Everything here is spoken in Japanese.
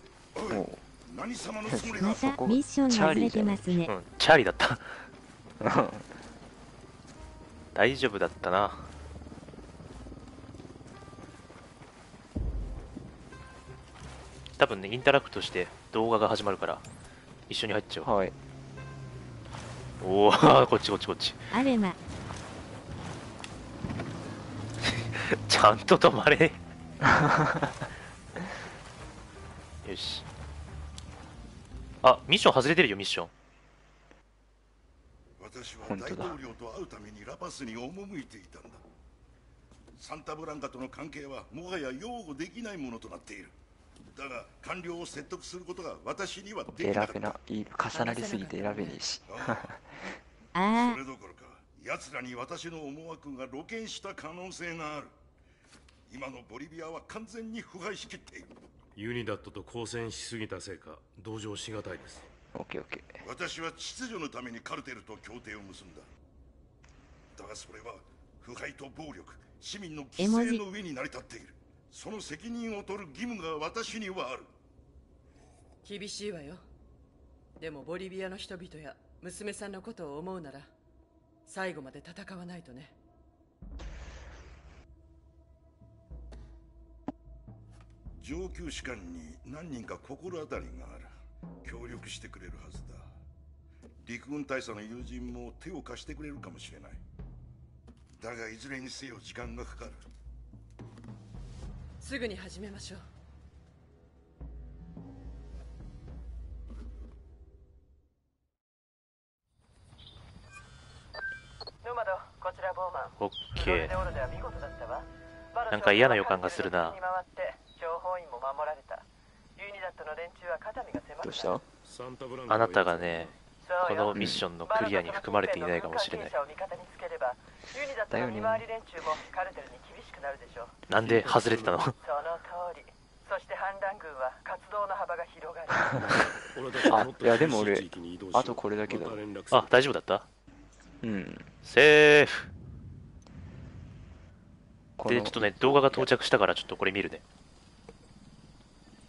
おいおう。何様のつもりだ？またミッション外れてますね。う。んチャーリーだった 大丈夫だったな。多分ねインタラクトして動画が始まるから一緒に入っちゃう。はい。おお こっちこっちこっち。あれま ちゃんと止まれ。よし。あミッション外れてるよミッション。本当だ。大統領と会うためにラパスに赴いていたんだ。サンタブランカとの関係はもはや擁護できないものとなっている。だが官僚を説得することが私にはでき選なかった。べないい重なりすぎて選べねえし。ああ。それどころか奴らに私の思惑が露見した可能性がある。今のボリビアは完全に腐敗しきっている。ユニダットと交戦しすぎたせいか同情しがたいですオッケーオッケー。私は秩序のためにカルテルと協定を結んだ。だがそれは腐敗と暴力市民の犠牲の上に成り立っている。その責任を取る義務が私にはある。厳しいわよ。でもボリビアの人々や娘さんのことを思うなら最後まで戦わないとね。上級士官に何人か心当たりがある協力してくれるはずだ。陸軍大佐の友人も手を貸してくれるかもしれない。だがいずれにせよ時間がかかる。すぐに始めましょう。ノマドこちらボーマン。オッフケー。なんか嫌な予感がするな。に回って諜報員も守られたどうした？あなたがねこのミッションのクリアに含まれていないかもしれない。バロとその関係者を味方につければユニダットの見回り連中もカルテルに厳しくなるでしょうなんで外れてたの？その通り。そして反乱軍は活動の幅が広がる。俺たちはもっとあいやでも俺あとこれだけだ。あ大丈夫だった？うん。セーフ。でちょっとね動画が到着したからちょっとこれ見るね